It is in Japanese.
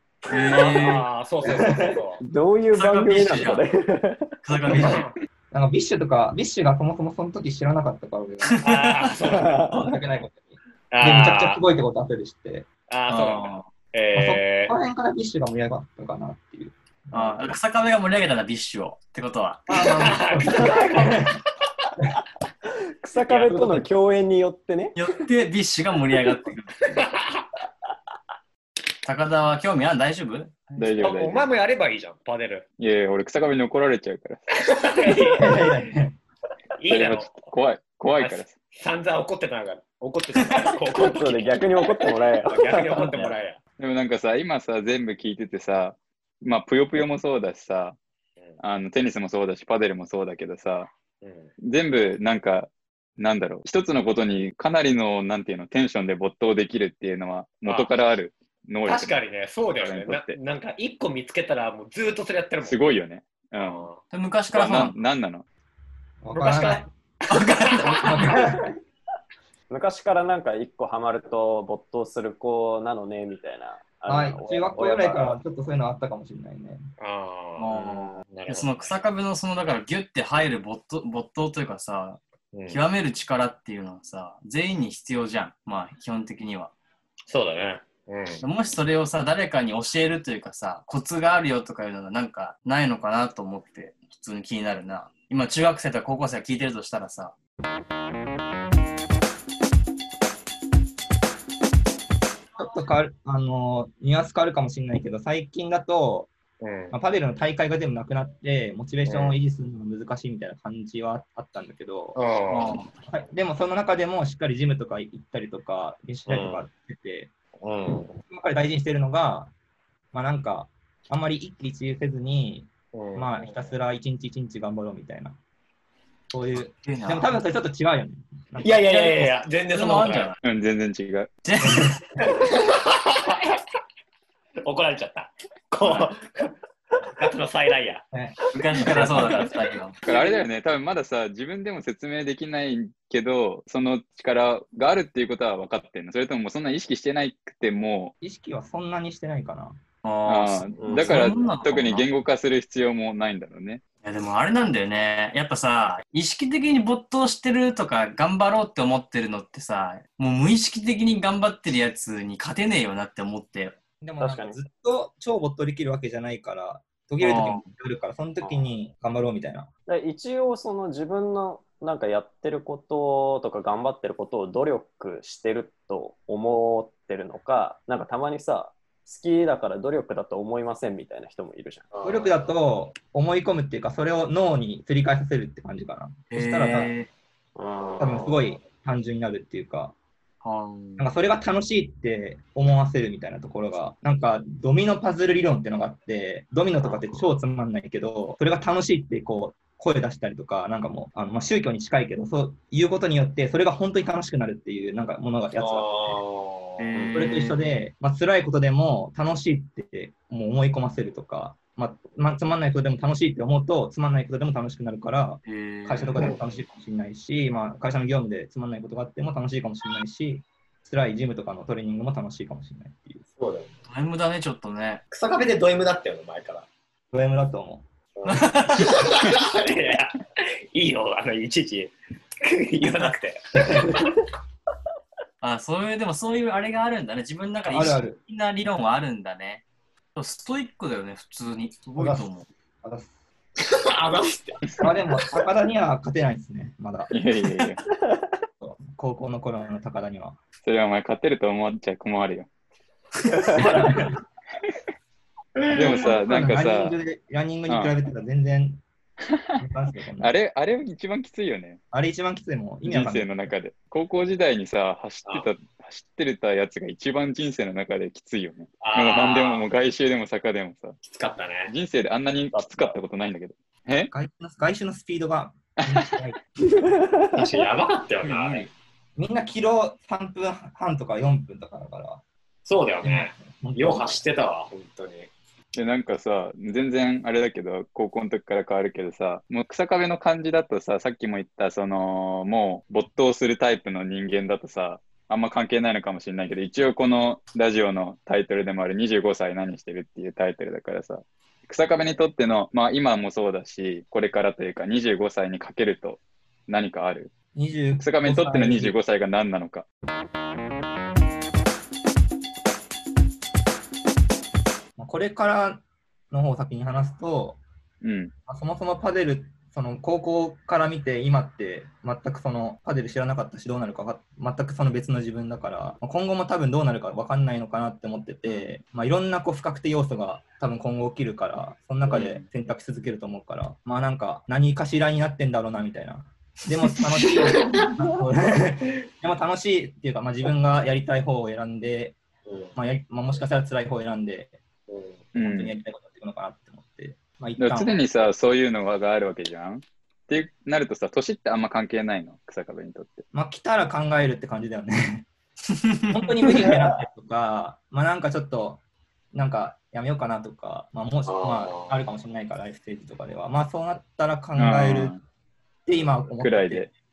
えーああそうそうそうそうどういう番組なのこれ草壁 じゃんなんかビッシュとか、ビッシュがそもそもその時知らなかったから、俺が。あーそうなんだ情けないことに。で、めちゃくちゃあすーごいってこと後で知って、あーそうなんだあえこの辺からビッシュが盛り上がったのかなっていう。ああ草壁が盛り上げたな、ビッシュを。ってことは。 草壁との共演によってねよってビッシュが盛り上がってくる。高田は興味ある大丈夫大丈ー夫、大お丈夫。前もやればいいじゃんパネ ルいやいや、俺、草壁に怒られちゃうから。いいだそれはろちょっと怖い。怖いからさ。散々怒ってたから怒ってたから高校のそうで時逆に怒ってもらえよ逆に怒ってもらえでもなんかさ、今さ、全部聞いててさ、まあ、ぷよぷよもそうだしさ、あの、テニスもそうだし、パデルもそうだけどさ、や、うん全部なんか、なんだろう、一つのことにかなりの、なんていうの、テンションで没頭できるっていうのは、元からある能力。確かにね、そうだよね俺にとって。ななんか一個見つけたら、もうずーっとそれやってるもん。すごいよね。うん。うで昔からそなうなのななんなのわん昔からら、昔からなんか一個ハマると没頭する子なのねみたいなはい、中学校ぐらいか親らちょっとそういうのあったかもしれないね。あああ、なーその草壁のそのだからギュッて入る没頭没頭というかさうん極める力っていうのはさ全員に必要じゃんまあ基本的にはそうだね。うん。もしそれをさ誰かに教えるというかさコツがあるよとかいうのはなんかないのかなと思って普通に気になるな今中学生とか高校生が聞いてるとしたらさと変わる、あのニュアンス変わるかもしれないけど、最近だと、うんまあ、パデルの大会が全部なくなって、モチベーションを維持するのが難しいみたいな感じはあったんだけど、うんはい、でもその中でもしっかりジムとか行ったりとか、練習したりとかしてて、うんやっぱり大事にしてるのが、まあなんか、あんまり一喜一憂せずに、うんまあひたすら一日一日頑張ろうみたいな、そういう、ででも多分それちょっと違うよね。いやいやいやいや、全然そそれんなもあこるとんじゃなないい。うん、全然違う。怒られちゃった。こう、ガツの再来や。 昔からそうだから、二人は。だからあれだよね、多分まださ、自分でも説明できないけど、その力があるっていうことは分かってんの。それとももうそんな意識してなくても、意識はそんなにしてないかな。あああーうんだからそんなのかな特に言語化する必要もないんだろうね。いやでもあれなんだよね。やっぱさ、意識的に没頭してるとか、頑張ろうって思ってるのってさ、もう無意識的に頑張ってるやつに勝てねえよなって思って。でもなん確かかにずっと超没頭できるわけじゃないから、途切れる時もあるから、その時に頑張ろうみたいな。で一応その自分のなんかやってることとか頑張ってることを努力してると思ってるのかなんかたまにさ好きだから努力だと思いませんみたいな人もいるじゃん。努力だと思い込むっていうか、それを脳にすり替えさせるって感じかな。そしたらさえ多分すごい単純になるっていうか、ーうんなんかそれが楽しいって思わせるみたいなところが、なんかドミノパズル理論っていうのがあって、ドミノとかって超つまんないけど、それが楽しいってこう、声出したりとか、なんかもう、あのまあ、宗教に近いけど、そういうことによって、それが本当に楽しくなるっていう、なんかものがやつがあって。えーそれと一緒で、まあ辛いことでも楽しいってもう思い込ませるとか、まあまあつまんないことでも楽しいって思うと、つまんないことでも楽しくなるから、えー会社とかでも楽しいかもしれないし、まあ、会社の業務でつまんないことがあっても楽しいかもしれないし、辛いジムとかのトレーニングも楽しいかもしれないっていう。そうだよ。タイムだね、ちょっとね。草壁でド M だったよね、前から。ド M だと思いやいやいいよ、あの、いちいち言わなくて。あそういう、でもそういうあれがあるんだね。自分の中う。にあ意るあ識る。的な理論はあるんだね。ストイックだよね、普通に。すごいと思う。あだすあざすって。まあでも、高田には勝てないですね、まだ。いやいやいや、高校の頃の高田には。それはお前勝てると思っちゃ困るよ。でもさ、なんかランさニ、ングでランニングに比べたら全然、 あれれ、あれ一番きついよね。あれ一番きついもん、意味人わかんな生い。の中で。高校時代にさ、走ってた、走ってたやつが一番人生の中できついよね。あなんかー何でも、もう外周でも坂でもさ。きつかったね。人生であんなにきつかったことないんだけど。え外周の外周のスピー ドが、確かにやばかったよな。みんなキロ3分半とか4分とかだから。そうだよね。本当よう走ってたわ、本当に。で、なんかさ、全然あれだけど、高校の時から変わるけどさ、もう草壁の感じだとさ、さっきも言った、その、もう没頭するタイプの人間だとさ、あんま関係ないのかもしれないけど、一応このラジオのタイトルでもある25歳何してるっていうタイトルだからさ、草壁にとっての、まあ今もそうだし、これからというか25歳にかけると何かある20草壁にとっての25歳が何なのか。まあこれからの方を先に話すと、うん。まあそもそもパデル、その高校から見て、今って全くそのパデル知らなかったし、どうなるかわか全くその別の自分だから、まあ今後も多分どうなるか分かんないのかなって思ってて、まあ、いろんなこう不確定要素が多分今後起きるから、その中で選択し続けると思うから、まあなんか何かしらになってんだろうなみたいな。で も楽しい。 でも楽しいっていうか、まあ、自分がやりたい方を選んで、まあやりまあ、もしかしたら辛い方を選んで、う本当んにや。りたいことやっていくのかなって思って、まあ、一だから旦常にさ、そういうのがあるわけじゃんってなるとさ、年ってあんま関係ないの、草壁にとって。まあ、来たら考えるって感じだよね。本当に無理になってるとか、まあなんかちょっと、なんかやめようかなとか、まあもし、あーまあ、あるかもしれないから、ライフステージとかでは。まあそうなったら考えるって今思っててくらい で。